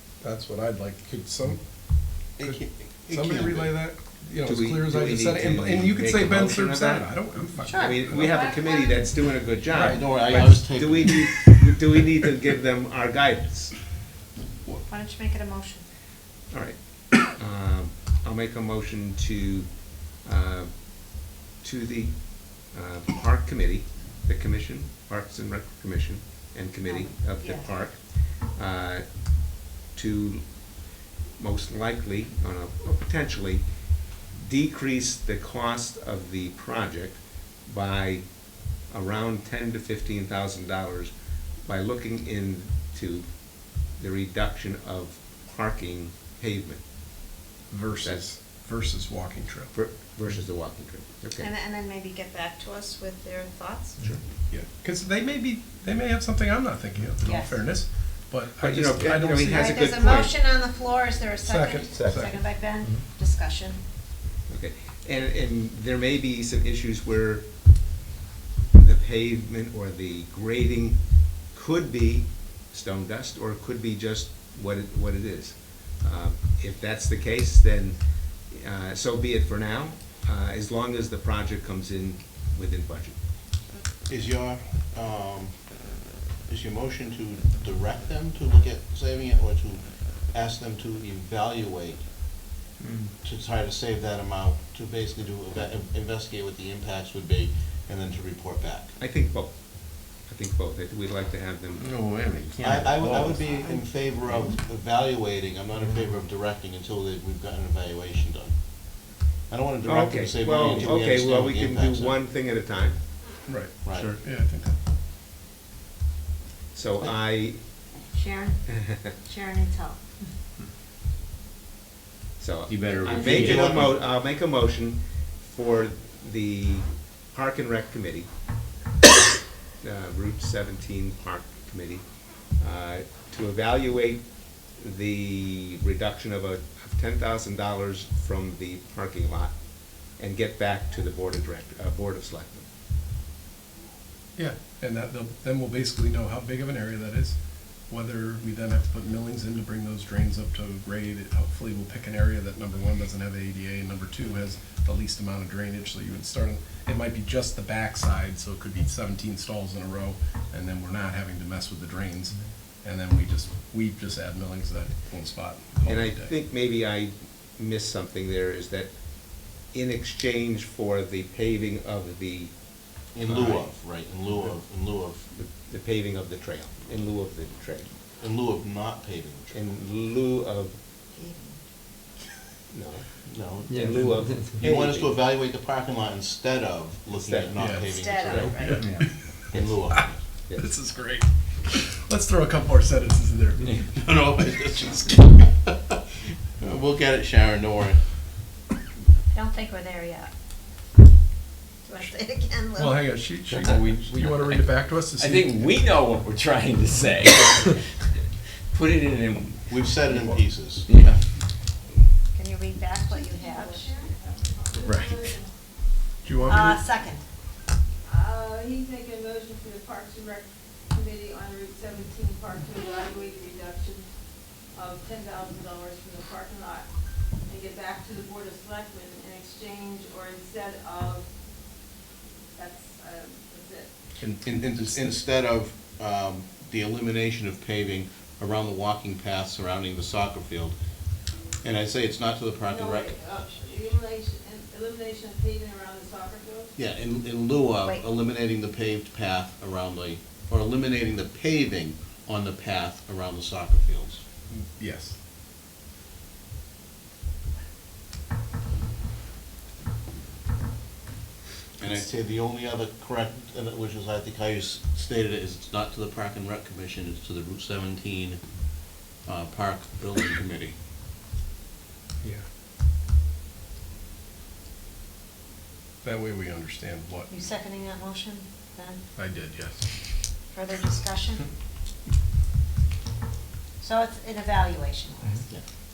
That's what I'd like, could some, It Could can't- it somebody can't be. relay that, you know, Do as we- clear as do I we just need said, it. and, to and you could make say a Ben motion serves on that? that, I don't, I'm fine. I mean, we have a committee that's doing a good Right, job. don't worry, I- I but was taking- Do we need, do we need to give them our guidance? Why don't you make it a motion? All right. Um, I'll make a motion to, uh, to the uh, Park Committee, the Commission, Parks and Rec Commission and Committee of the Yeah. Park, uh, to most likely, on a, or potentially, decrease the cost of the project by around ten to fifteen thousand dollars by looking into the reduction of parking pavement Versus, versus walking trail. ver- versus the walking trail. And, Okay. and then maybe get back to us with their thoughts? Sure. Yeah, because they may be, they may have something I'm not thinking of, in all Yes. fairness, but I But, you know, just, I I don't mean, see. has That's a Alright, good There's a point. motion on the floor, is there a second? Second. Second. Second by Ben, discussion. Okay, and, and there may be some issues where the pavement or the grading could be stone dust, or it could be just what it, what it is. Um, If that's the case, then, uh, so be it for now, uh, as long as the project comes in within budget. Is your, um, is your motion to direct them to look at saving it, or to ask them to evaluate, Hmm. to try to save that amount, to basically do, eva- investigate what the impacts would be, and then to report back? I think both, I think both, I think we'd like to have them, No, wait a minute, you can't have I, I would, I would both. be in favor of Hmm. evaluating, I'm not in favor of directing until that we've got an evaluation done. I don't wanna direct them okay, to save money well, until we okay, understand well, what we the can impacts do are. one thing at a time, Right, Right. sure. yeah, I think that. So I, Sharon, Sharon and Tal. So. You better I'm repeat making it. a mo, I'll make a motion for the Park and Rec Committee, uh, Route seventeen Park Committee, uh, to evaluate the reduction of a, of ten thousand dollars from the parking lot and get back to the Board of Direct, uh, Board of Selectmen. Yeah, and that, they'll- then we'll basically know how big of an area that is, whether we then have to put millings in to bring those drains up to grade. It- Hopefully, we'll pick an area that, number one, doesn't have ADA, and number two, has the least amount of drainage, so you would start, on- it might be just the backside, so it could be seventeen stalls in a row, and then we're not having to mess with the drains, and then we just, we just add millings to that one spot. Oh, call And it I a day. think maybe I missed something there, is that in exchange for the paving of the In lieu of, right, in lieu of, in lieu of, the- the paving of the trail, in lieu of the trail, in lieu of not paving the trail. in lieu of, no, No. in lieu of. You want us to paving. evaluate the parking lot instead Ah, of looking at not Instead. paving the Instead trail? of, right? In lieu of. Yes. This is great. Let's throw a couple more sentences in there. No, no, it's just. We'll get it, Sharon, don't worry. I don't think we're there yet. Do I say it again, Lou? Well, hang on, she, she, you wanna read it back to us to see? I think we know what we're trying to say. Put it in, in- We've said it in pieces. yeah, Can you read back what you have? right. Do you want me to? Uh, second. Uh, he's making a motion for the Parks and Rec Committee on Route seventeen Park to evaluate the reduction of ten thousand dollars from the parking lot and get back to the Board of Selectmen in exchange or instead of, that's, uh, that's it. In- in- in- Instead of um, the elimination of paving around the walking path surrounding the soccer field. And I say it's not to the park and No, rec. uh, Elimination, elimination of paving around the soccer field? Yeah, in, in lieu Wait. of eliminating the paved path around the, or eliminating the paving on the path around the soccer fields. Yes. And I'd say the only other correct, and it- which is, I think I s- stated it, is it's not to the Park and Rec Commission, it's to the Route seventeen, uh, Park Building Committee. Yeah. That way we understand what You seconding that motion, Ben? I did, yes. Further discussion? So it's an evaluation, Yeah.